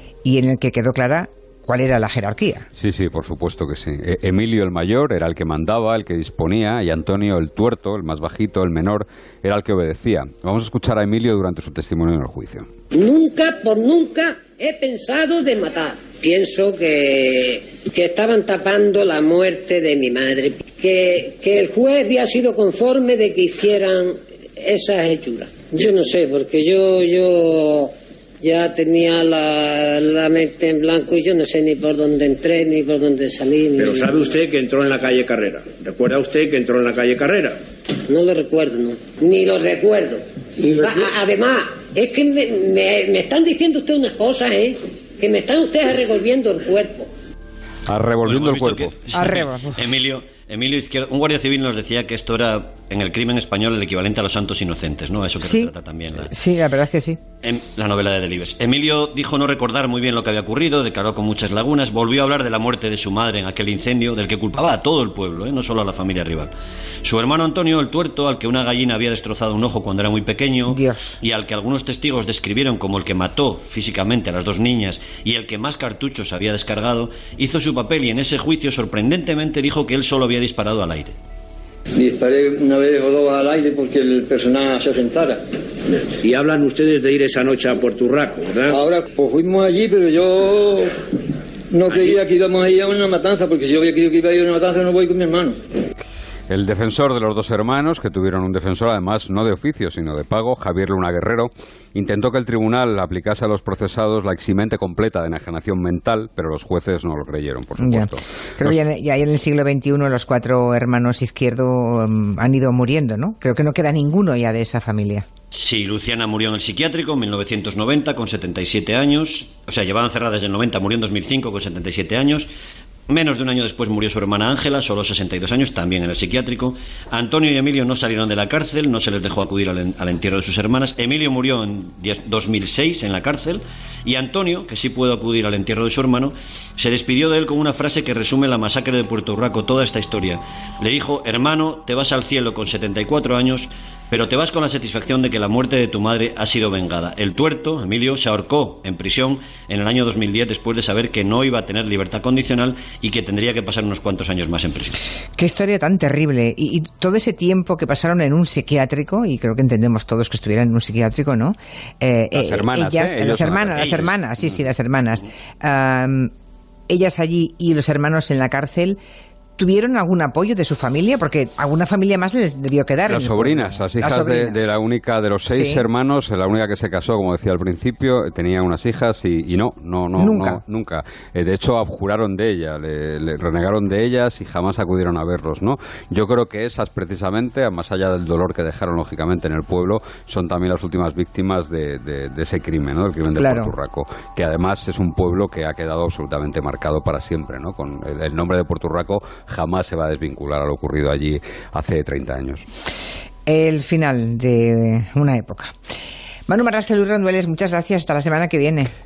Y en el que quedó clara cuál era la jerarquía. Sí, sí, por supuesto que sí. E, Emilio el mayor era el que mandaba, el que disponía, y Antonio el tuerto, el más bajito, el menor, era el que obedecía. Vamos a escuchar a Emilio durante su testimonio en el juicio. Nunca, por nunca, he pensado de matar. Pienso que, que estaban tapando la muerte de mi madre, que, que el juez había sido conforme de que hicieran esas hechuras. Yo no sé, porque yo, yo ya tenía la, mente en blanco y yo no sé ni por dónde entré, ni por dónde salí. Pero sabe usted que entró en la calle Carrera. ¿Recuerda usted que entró en la calle Carrera? No lo recuerdo, no. Ni lo recuerdo. Además, es que me, me, están diciendo usted unas cosas, ¿eh? Que me están ustedes revolviendo el cuerpo. A revolviendo el cuerpo. Emilio, Emilio Izquierdo, un guardia civil nos decía que esto era en el crimen español el equivalente a los santos inocentes, ¿no? Eso que sí, trata también la, sí, la verdad es que sí. En la novela de Delibes. Emilio dijo no recordar muy bien lo que había ocurrido, declaró con muchas lagunas, volvió a hablar de la muerte de su madre en aquel incendio, del que culpaba a todo el pueblo, ¿eh? no solo a la familia rival. Su hermano Antonio, el tuerto, al que una gallina había destrozado un ojo cuando era muy pequeño, Dios. y al que algunos testigos describieron como el que mató físicamente a las dos niñas y el que más cartuchos había descargado, hizo su papel y en ese juicio sorprendentemente dijo que él solo había disparado al aire. Disparé una vez o dos al aire porque el personal se sentara. Y hablan ustedes de ir esa noche a Puerto Urraco, ¿verdad? Ahora, pues fuimos allí, pero yo no creía que íbamos a ir a una matanza, porque si yo había querido que iba a ir a una matanza, no voy con mi hermano. El defensor de los dos hermanos, que tuvieron un defensor además no de oficio, sino de pago, Javier Luna Guerrero, intentó que el tribunal aplicase a los procesados la eximente completa de enajenación mental, pero los jueces no lo creyeron, por supuesto. Creo que ya, en el siglo XXI los cuatro hermanos izquierdo mm, han ido muriendo, ¿no? Creo que no queda ninguno ya de esa familia. Sí, Luciana murió en el psiquiátrico en 1990 con 77 años. O sea, llevaban cerrada desde el 90, murió en 2005 con 77 años. Menos de un año después murió su hermana Ángela, solo 62 años, también en el psiquiátrico. Antonio y Emilio no salieron de la cárcel, no se les dejó acudir al, entierro de sus hermanas. Emilio murió en 2006 en la cárcel Y Antonio, que sí pudo acudir al entierro de su hermano, se despidió de él con una frase que resume la masacre de Puerto Urraco, toda esta historia. Le dijo, hermano, te vas al cielo con 74 años, pero te vas con la satisfacción de que la muerte de tu madre ha sido vengada. El tuerto, Emilio, se ahorcó en prisión en el año 2010 después de saber que no iba a tener libertad condicional y que tendría que pasar unos cuantos años más en prisión. Qué historia tan terrible. Y, y todo ese tiempo que pasaron en un psiquiátrico, y creo que entendemos todos que estuvieran en un psiquiátrico, ¿no? Eh, las hermanas, ellas, ¿eh? las hermanas, las hermanas, sí, sí, las hermanas. Um, ellas allí y los hermanos en la cárcel ¿Tuvieron algún apoyo de su familia? Porque alguna familia más les debió quedar. Las sobrinas, las hijas las sobrinas. De, de, la única de los seis sí. hermanos, la única que se casó, como decía al principio, tenía unas hijas y, y no, no, no, nunca. No, nunca. Eh, de hecho, abjuraron de ella, le, le, renegaron de ellas y jamás acudieron a verlos, ¿no? Yo creo que esas, precisamente, más allá del dolor que dejaron lógicamente en el pueblo, son también las últimas víctimas de, de, de ese crimen, ¿no? Del crimen de claro. Puerto Urraco, que además es un pueblo que ha quedado absolutamente marcado para siempre, ¿no? Con el, el nombre de Puerto Urraco jamás se va a desvincular vincular a lo ocurrido allí hace 30 años. El final de una época. Manu Marrasque, Luis Rondueles, muchas gracias. Hasta la semana que viene.